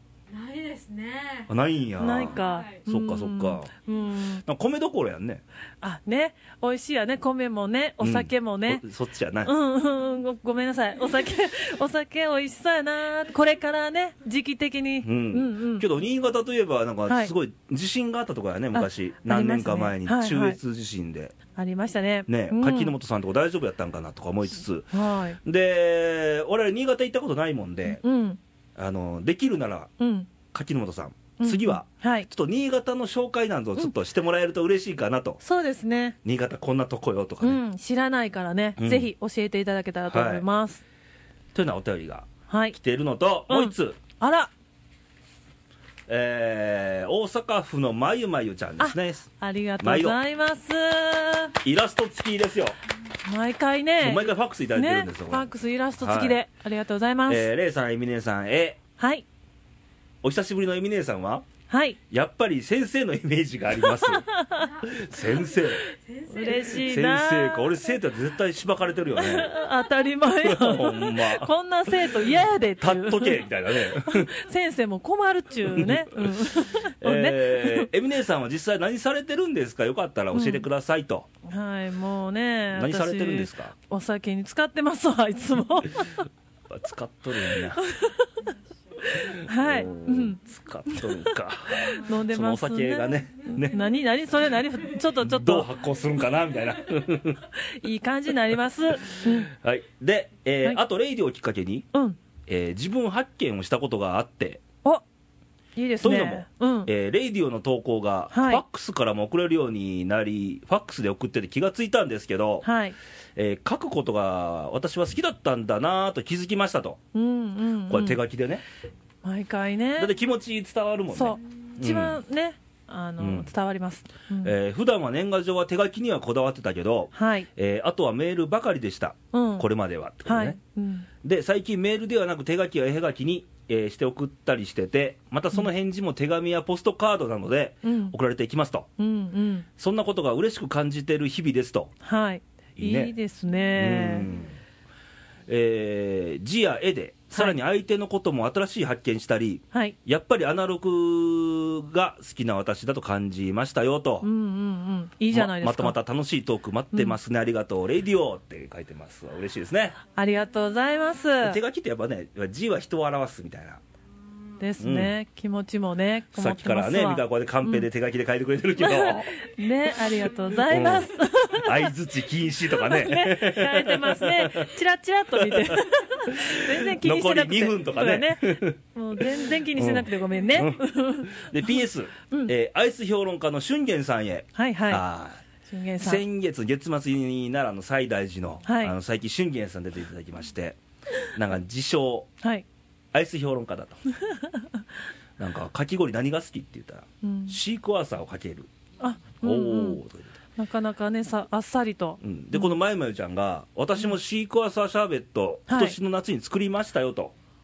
ないですね あないんや。ないか。そっかそっかうん。うん。なんか米どころやんね。あ、ね、美味しいやね、米もね、お酒もね。そそっちじゃない。うんうんうんご、ごめんなさい、お酒、 お酒美味しそうやな、これからね、時期的に、うんうんうんけど新潟といえばなんはかいすごい地震があったとこやね昔、あり何ま年したかね前にはいはい中越地震で、ありましたね、ねうん柿本さんとか大丈夫やったんかなとか思いつつはい、で俺ら新潟行ったことないもんで、うん、あのできるならうん、柿本さんうん次は、はいちょ、っと新潟の紹介なんぞちょっとしてもらえると嬉しいかなと、そうですね、新潟こんなとこよとかうね、ん、知らないからね、うんぜひ教えていただけたらと思います。というようなお便りがはい来。ているのと、もう一つ、あら、えー大阪府のまゆまゆちゃんですね。ありがとうございます。イラスト付きですよ。毎回ね、もう毎回ファックスいただいてるんねですよ、、フこれァックスイラスト付きで、はありがとうございます。えー、レイさん、エミネさんへ、はい、お久しぶりのエミネさんは、はい、やっぱり先生のイメージがあり ます。先生、嬉しい先な。生か、俺、生徒は絶対しばかれてるよね。当たり前よほんまこんな生徒嫌やでって立いうっとけみたいなね。 先生も困るっちゅ うね,、うん ねえー、エミネさんは実際何されてるんですかよかったら教えてくださいと。はいもうね何されてるん私ですかお酒に使ってますわ いつやもっぱ使っとるんや。はい、ううんん、使っとるんか。飲んでそのまおすね酒がね、ね、何何それ何ちょっとちょっどうと発行するんかなみたいな。いい感じになり ますうん、はい。で、えーはいあと、レイディをきっかけに、うん、えー自分発見をしたことがあって、おいいですとねいうのも、うん、えーレイディオの投稿が、はいファックスからも送れるようになり、ファックスで送ってて気がついたんですけど、はいえー書くことが私は好きだったんだなぁと気づきましたと、うんうん、うん、これ、手書きでね、毎回ねだって気持ち伝わるもんね。そううん一番ね、あのうん伝わります、うんえー普段は年賀状は手書きにはこだわってたけど、はい、えーあとはメールばかりでした、うん、これまではってことね、はい、うん、で最近メールではなく手書きや絵描きに、えーして送ったりしててまたその返事も手紙やポストカードなのでうん、送られていきますと、うん、うん、そんなことが嬉しく感じてる日々ですと、はい、いいいねいですうね、んえー字や絵でさらに相手のことも新しい発見したり、はい、やっぱりアナログが好きな私だと感じましたよと、うん、うん、うん、いいじゃないですか、ままたまた楽しいトーク待ってますね、ありがとう、レディオって書いてます、嬉しいですね。ありがとうございます、手書きってやっぱね、字は人を表すみたいな、ですね、気持ちもね、こさもってきからね、ますわみかこでカンペで手書きで書いてくれて るけど、ね、ありがとうございます、相づち禁止とかね、 ね、書いてますね、チラチラっと 見て、全然気にしてなく残て、り二分とかねそうだね、もう全然気にしてなくてごめんね、で PS、えーアイス評論家の俊元さんへ。 はいはあーい、俊元さん、先月、月末に奈良の西大寺の,、はいあの最近、俊元さん出ていただきまして、なんか自称、はい、アイス評論家 だと、なんかかき氷、何が好きって言ったら、うん、シークワーサーをかける、あ、おうんうんおーとか言ってなかなかねさあっさりと、うんでこのまゆまゆちゃんが、私もシークワーサーシャーベット、は今い年の夏に作りましたよと、